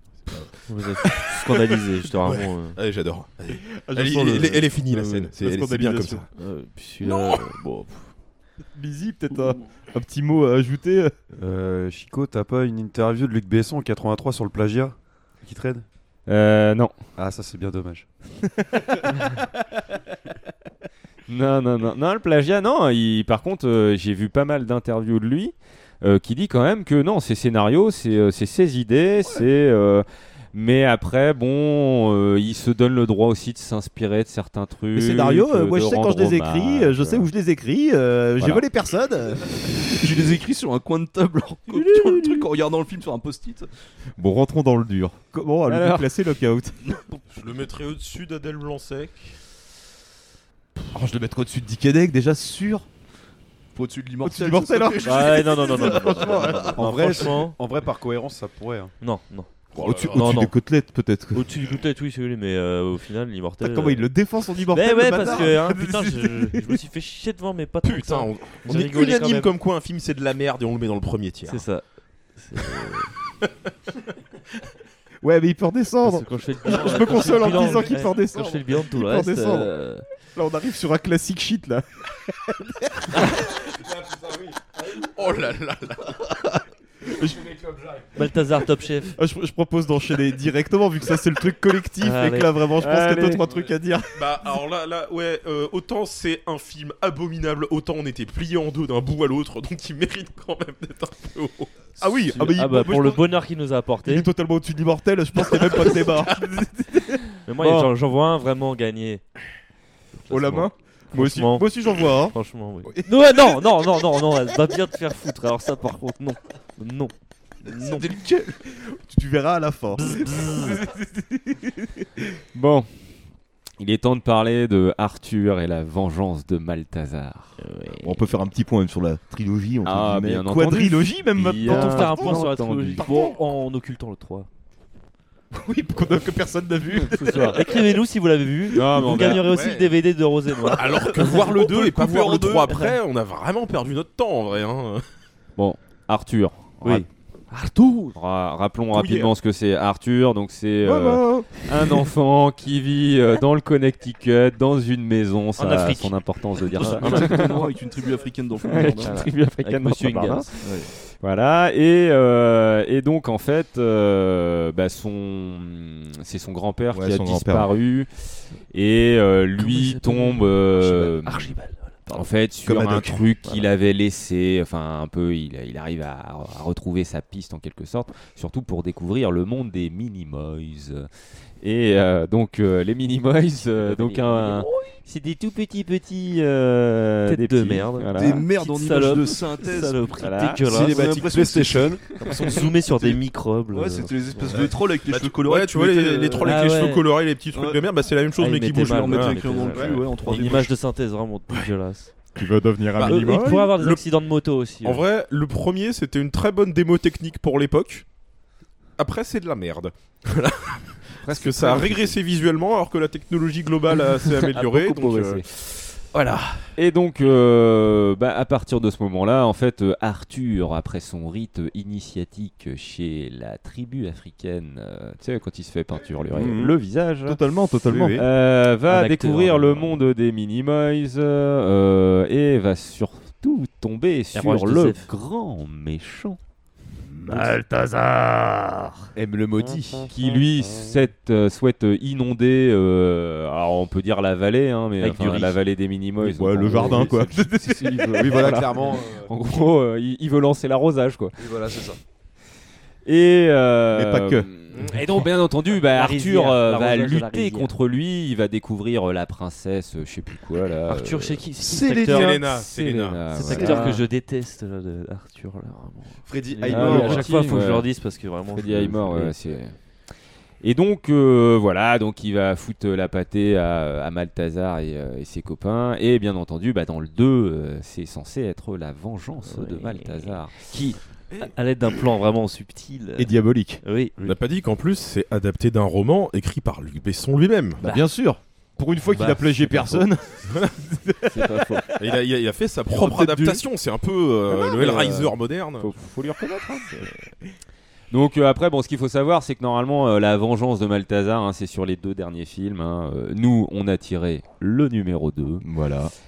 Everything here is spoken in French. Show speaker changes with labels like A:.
A: On vous a scandalisé, juste vraiment,
B: Ouais.
A: euh.
B: Allez, j'adore. Allez.
A: Ah, je
B: Elle,
A: sens
B: elle-
A: le-
B: elle- elle est finie la
A: Ah,
B: scène.
A: oui.
B: C'est
A: La
B: elle- c'est bien comme
A: scandalisation.
B: ça.
A: Euh, puis celui-là,
B: Non
A: euh, bon, pff.
C: Busy, peut-être euh, un, un petit mot à ajouter.
D: Euh, Chico, t'as pas une interview de Luc Besson en 83 sur le plagiat qui traîne
A: Euh, non.
D: Ah, ça c'est bien dommage.
A: Non, non, non, non, le plagiat, non. Il, par contre, euh, j'ai vu pas mal d'interviews de lui euh, qui dit quand même que non, ses scénarios, c'est euh, c'est ses idées, c'est. euh, mais après, bon, euh, il se donne le droit aussi de s'inspirer de certains trucs.
C: Les scénarios, euh,
A: euh,
C: moi
A: de
C: je sais quand je
A: rendre
C: les écris, euh, je sais où je les écris, euh, j'ai
A: Voilà.
C: volé personne. euh.
E: J'ai les écrits sur un coin de table en copiant le truc en regardant le film sur un post-it.
C: Bon, rentrons dans le dur. Comment allons-nous
E: Alors.
C: classer Lockout
B: Je le mettrai au-dessus d'Adèle Blanc-Sec.
C: Oh, Je le mettrai au-dessus de Dick Hedek, déjà sûr.
E: Au-dessus de l'immortel.
C: Au-dessus de l'immortel,
E: ça
C: hein.
E: serait-
C: Ah, ouais, non, non, non, non, non, non,
E: Franchement,
C: non, non, non,
D: En
C: non,
D: vrai,
C: franchement.
D: en vrai, par cohérence, ça pourrait. hein.
F: Non, non.
C: Bon, au-dessus-
F: Non,
C: au-dessus
F: non.
C: des côtelettes, peut-être.
F: Au-dessus des côtelettes, oui, si vous voulez, mais euh, au final, l'immortel. euh,
C: Putain, comment il le défend, son immortel,
F: Mais
C: le
F: ouais, parce
C: bâtard.
F: que hein, putain, je, je me suis fait chier devant, mais pas tant que ça.
B: Putain, on, on
F: J'ai
B: est
F: rigolé quand
B: unanime
F: même.
B: comme quoi un film c'est de la merde et on le met dans le premier tiers.
F: C'est ça.
C: Ouais, mais il peut redescendre.
F: Parce que quand je fais le
C: Je-
F: bilan,
C: je
F: euh,
C: me
F: quand je fais le
C: console en
F: bilan,
C: disant qu'il
F: ouais,
C: peut redescendre.
F: quand je fais le bilan de tout
C: Il
F: le
C: peut
F: reste,
C: redescendre.
F: euh,
C: Là, on arrive sur un classique shit, là.
B: Oh là là là
F: Balthazar Top Chef.
C: Ah, je, je propose d'enchaîner directement, vu que ça, c'est le truc collectif, et
F: Allez.
C: que là, vraiment, je pense qu'il y a
F: Allez.
C: deux, trois trucs à dire.
B: Bah alors là, là ouais, euh, autant c'est un film abominable, autant on était plié en deux d'un bout à l'autre, donc il mérite quand même d'être un peu haut.
C: Ah oui, ah bah, il-
F: bah,
C: moi, je
F: pour le
C: pense-
F: bonheur qu'il nous a apporté.
C: Il est totalement au-dessus de l'immortel, je pense qu'il n'y a même pas de débat.
F: Mais moi,
C: Bon.
F: j'en- j'en vois un vraiment gagné.
C: Oh la main Moi aussi,
F: Franchement.
C: moi aussi, j'en vois. hein.
F: Franchement, oui. Non, non, non, non, non, non, elle va bien te faire foutre. Alors, ça, par contre, non. Non. Non.
C: Tu, tu verras à la fin.
A: Bon. Il est temps de parler de Arthur et la vengeance de Malthazar.
C: On peut faire un petit point même sur la trilogie, entre
A: Ah,
C: guillemets.
A: bien entendu.
C: quadrilogie même.
A: Bien
C: quand on fait
F: un point sur la
C: entendu.
F: trilogie. Bon, en occultant le 3.
C: Oui, qu'on a- que personne n'a vu.
F: Ce soir. Écrivez-nous si vous l'avez vu.
B: Non, mais on
F: vous
B: a-
F: gagnerez aussi
B: ouais.
F: le DVD de Rosé Noir.
B: Alors que voir le 2 et pas voir le 3
F: 3
B: après, on a vraiment perdu notre temps en vrai. hein.
A: Bon, Arthur.
B: Oui.
A: Arthur Rappelons
B: Arthur.
A: rapidement ce que c'est Arthur. Donc, c'est euh,
B: Maman.
A: un enfant qui vit euh, dans le Connecticut, dans une maison. Ça
E: En
A: a
E: Afrique.
A: son importance de dire ça.
E: Exactement, avec une tribu africaine dans le
A: Avec une
E: Voilà.
A: tribu africaine
E: Avec
A: dans
E: Monsieur
A: le Barbara.
E: Ingalls. Ouais.
A: Voilà, et, euh, et donc en fait, euh, bah, son, c'est son grand-père
C: Ouais,
A: qui a
C: son grand-père,
A: disparu, et euh, lui tombe euh, en fait sur
C: Comme
A: un
C: Haddock.
A: truc qu'il avait laissé, enfin un peu, il, il arrive à, à retrouver sa piste en quelque sorte, surtout pour découvrir le monde des Minimoys. Et euh, donc euh, les Minimoys, euh, donc un... C'est des tout petits petits euh,
F: Tête
A: des
F: de
A: petits,
F: merde.
A: voilà.
E: Des merdes en
F: Petite
E: images de
F: salope.
E: synthèse.
F: Saloperie
E: Voilà.
F: dégueulasse.
E: Cinématique
F: J'ai l'impression que c'est-
E: PlayStation.
F: J'ai l'impression que zoomer sur des microbes.
E: Ouais,
F: euh.
E: c'était les espèces de
B: Ouais.
E: trolls avec les
B: Bah,
E: cheveux
B: tu-
E: colorés.
B: ouais,
E: qui
B: tu vois, les-
E: mettaient,
B: les trolls avec
E: Ah
B: les cheveux
E: ouais.
B: colorés, les petits trucs de merde, bah, c'est la même chose,
E: Ah,
B: mais
E: ils
B: qui
E: mettaient
B: bougent.
E: mal,
B: Ouais,
E: ils mettaient
B: ouais,
E: les clients dans le
B: ouais.
E: cul, ouais, en 3D.
F: Une image de synthèse vraiment dégueulasse.
C: Tu vas devenir
B: Bah,
F: Euh, Il pourrait avoir des
B: Le-
F: accidents de moto aussi. hein.
B: En
F: ouais.
B: vrai, le premier, c'était une très bonne démo technique pour l'époque. Après, c'est de la merde. Voilà. Parce que ça a régressé visuellement, alors que la technologie globale a- s'est améliorée.
A: beaucoup
B: donc, euh,
A: progressé. Voilà. Et donc, euh, bah, à partir de ce moment-là, en fait, euh, Arthur, après son rite initiatique chez la tribu africaine, euh, tu sais, quand il se fait peinture le,
C: Mhm.
A: le visage,
C: Totalement, totalement. Oui, oui.
A: euh, va
C: Un acteur,
A: découvrir
C: euh,
A: le monde des Minimoys euh, euh, et va surtout tomber sur le grand méchant.
G: Balthazar
A: aime le maudit qui lui souhaite, euh, souhaite inonder euh, alors on peut dire la vallée hein, mais
C: Avec
A: enfin,
C: du riz.
A: la vallée des Minimoys
C: Ouais, le jardin, quoi. Oui, voilà, clairement, euh,
A: en gros euh, il, il veut lancer l'arrosage quoi
C: Oui, voilà, c'est ça.
A: et euh,
C: Mais pas que.
A: et donc bien entendu bah,
C: La
A: Arthur
C: rizière,
A: euh, va
C: l'arrosage de la
A: lutter
C: rizière.
A: contre lui il va découvrir euh, la princesse euh, je sais plus quoi là
F: Arthur, c'est qui
A: c'est
F: cet acteur
A: Selena
F: Cet
A: voilà.
F: acteur que je déteste, là, de Arthur. Là, vraiment.
C: Freddy
F: Ah,
C: Highmore.
F: oui, À chaque
C: Freddy,
F: fois, il faut que
C: ouais.
F: je leur dise parce que vraiment.
A: Freddy
F: je-
A: Highmore,
F: oui.
A: ouais, c'est- Et donc, euh, voilà, donc il va foutre la pâtée à, à Malthazar et, euh, et ses copains. Et bien entendu, bah, dans le 2, euh, c'est censé être la vengeance de Malthazar.
F: Qui, à- à l'aide d'un plan vraiment subtil.
B: Et
C: diabolique.
F: Euh, Oui.
B: On n'a pas dit qu'en plus, c'est adapté d'un roman écrit par Luc Besson lui-même.
C: Bah, bien sûr. Pour une fois qu'il
B: Bah,
C: a plagié
B: c'est pas
C: personne.
B: faux.
C: C'est pas faux.
B: Il a, il a- il a fait sa
C: Il
B: propre
C: aurait peut-être dû.
B: adaptation. C'est un peu euh,
C: Ah non,
B: le
C: mais,
B: Hellraiser
C: euh,
B: moderne.
A: Faut, lui reconnaître. Donc euh, après, bon, ce qu'il faut savoir, c'est que normalement, euh, la vengeance de Malthazar, hein, c'est sur les deux derniers films. hein. Euh, nous, on a tiré le numéro 2.
C: Voilà.